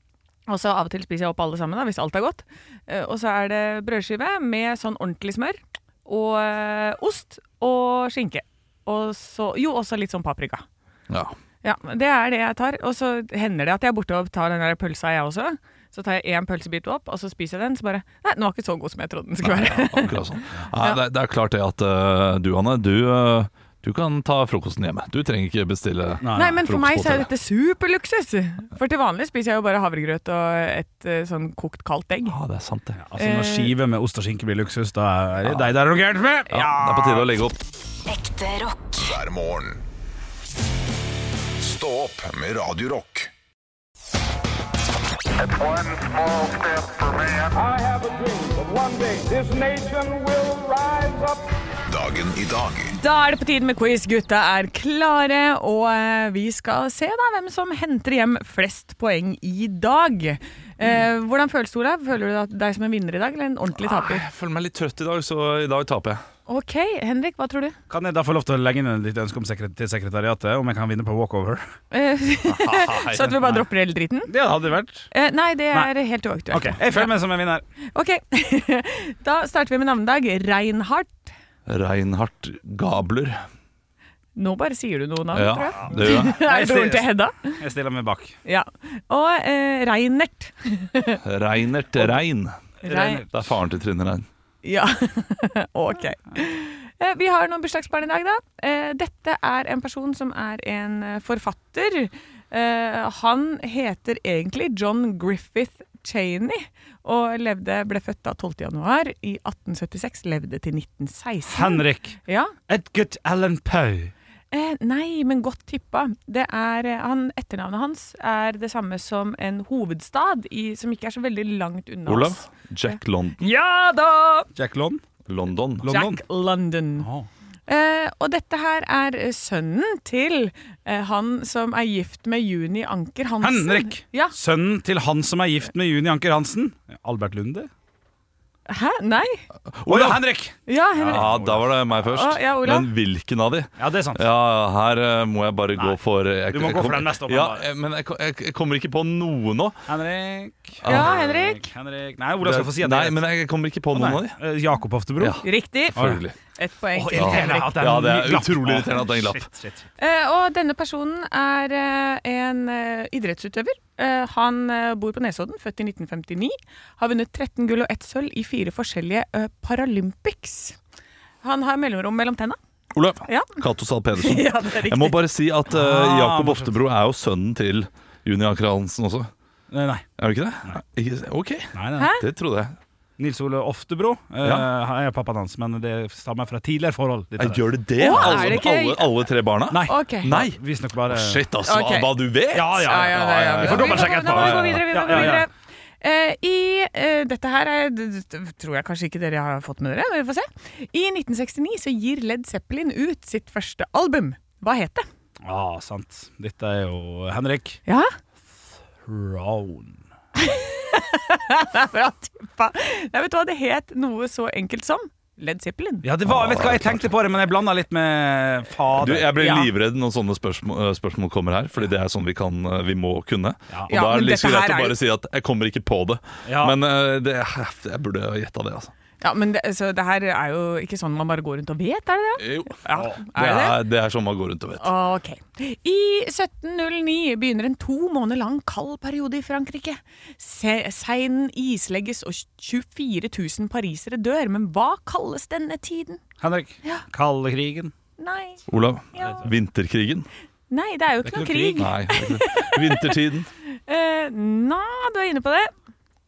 Og så av og til spiser jeg opp alle sammen, da, hvis alt er godt. Eh, Og så er det brødskive med sånn ordentlig smør. Og eh, ost og skinke. Og så Jo, også litt sånn paprika. Ja. Ja, det er det jeg tar. Og så hender det at jeg er borte og tar den der pølsa, jeg også. Så tar jeg én pølsebit opp, og så spiser jeg den. Så bare Nei, den var ikke så god som jeg trodde den skulle være. Akkurat sånn. Nei, det, det er klart det at eh, du, Anne, du, eh, du kan ta frokosten hjemme. Du trenger ikke bestille Nei, men for meg så er frokosthotellet. dette superluksus. For til vanlig spiser jeg jo bare havregrøt og et eh, sånn kokt kaldt egg. Ja, det er sant, det. Ja, Altså, når skive med ost og skinke blir luksus, da er det deg det er noe gærent med! Det er på tide å legge opp. Ekte rock. hver morgen. Stå opp med Radio Rock. One small step for man. I have a dream that one day this nation will rise up. Dagen i dag Da er det på tide med quiz. Gutta er klare, og eh, vi skal se da hvem som henter hjem flest poeng i dag. Eh, Mm. hvordan føles det, Olav? Føler du at deg som en vinner i dag, eller en ordentlig Ah. taper? Jeg føler meg litt trøtt i dag, så i dag taper jeg. Ok, Henrik, hva tror du? Kan jeg da få lov til å legge inn et lite ønske om sekre- til sekretariatet om jeg kan vinne på walkover? Eh, så at vi bare dropper hele driten? Det hadde vært. Eh, nei, det Nei. er helt uaktuelt. Ok, Jeg føler meg som en vinner. Ok, Da starter vi med navnedag. Reinhardt. Reinhardt Gabler. Nå bare sier du noe navn, Ja, tror jeg. det gjør jeg. Er Nei, det broren til seriøst. Hedda? Jeg stiller meg bak. Ja. Og eh, Reinert. Reinert Rein. Rein. Det er faren til Trine Rein. Ja, ok. Eh, Vi har noen bursdagsbarn i dag, da. Eh, Dette er en person som er en eh, forfatter. Eh, Han heter egentlig John Griffith Cheney og levde, ble født da 12. januar i 1876. Levde til 1916. Henrik Ja. Edgert Allan Poe. Eh, nei, men godt tippa. Det er, eh, han, etternavnet hans er det samme som en hovedstad i, som ikke er så veldig langt unna Olav. oss. Jack London. Ja da! Jack Lond. London. London. Jack London. Åh. Eh, og dette her er eh, sønnen til eh, han som er gift med Juni Anker Hansen. Henrik! Ja. Sønnen til han som er gift med Juni Anker Hansen. Albert Lunde? Hæ? Nei? Olav Henrik! Ja, Henrik. Ja, da var det meg først. Å, ja, Olav. Men hvilken av de? Ja, det er sant. Ja, her eh, må jeg bare gå for eh, jeg, Du må jeg gå for kom- den mest Ja, åpenbare. eh, men jeg, jeg, jeg kommer ikke på noe nå. Henrik. Ja, Henrik. Henrik. Nei, Olav skal få si at Nei, men jeg kommer ikke på noen av de. Eh, Jakob Oftebro. Ja. Riktig. Selvfølgelig. Et poeng til Irriterende Henrik. at det er Ja, en det er ny lapp. utrolig irriterende at det er en lapp. Shit, shit, shit. Eh, og denne personen er eh, en eh, idrettsutøver. Eh, han eh, bor på Nesodden, født i 1959. Har vunnet 13 gull og 1 sølv i fire forskjellige eh, Paralympics. Han har mellomrom mellom tenna. Olav. Ja. Cato Zahl Pedersen. ja, det er Jeg må bare si at eh, Ah, Jakob morsomt. Oftebro er jo sønnen til Juni Anker Hansen også. Nei, nei. Er du ikke det? Ikke, ok, nei, nei. Hæ? det trodde jeg. Nils Ole Oftebro. eh, Ja. Han er pappaen hans, men det stammer fra tidligere forhold. Dette jeg der. gjør det det? Å, er alle, det ikke- alle, alle tre barna? Nei. Ok. Nei. Visstnok bare Eh, Shit, altså, Ok. hva du vet! Ja, ja, Ja, ja. ja, ja, ja. Vi får Vi dobbeltsjekke må- Nå må vi etterpå. gå videre. Vi Ja, må gå ja, ja. videre. Eh, I eh, Dette her er, d- d- tror jeg kanskje ikke dere har fått med dere, men vi får se. I 1969 så gir Led Zeppelin ut sitt første album. Hva het det? Ah, sant. Dette er jo Henrik Ja, Brown. det er bra tippa. Nei, vet du hva, det het noe så enkelt som Led Zeppelin. Ja, det var, vet du hva, jeg tenkte på det, men jeg blanda litt med Du, fader. jeg blir Ja. livredd når sånne spørsmål, eh, spørsmål kommer her, Fordi det er sånn vi, kan, eh, vi må kunne. Og Ja, da er men det like dette her greit å er jo- bare si at 'jeg kommer ikke på det'. Ja. Men eh, det, jeg burde ha gjetta det, altså. Ja, men det, så det her er jo ikke sånn man bare går rundt og vet, er det det? Jo. Ja, Det er det det? er, det er sånn man går rundt og vet. Ok. I 1709 begynner en to måneder lang kald periode i Frankrike. Se- Seinen islegges og 24 000 parisere dør, men hva kalles denne tiden? Henrik. Ja. Kalde krigen. Nei, Olav, Ja. vinterkrigen? nei, det er jo ikke noe krig. Nei. det er ikke det. Vintertiden? Eh, Nå, du er inne på det.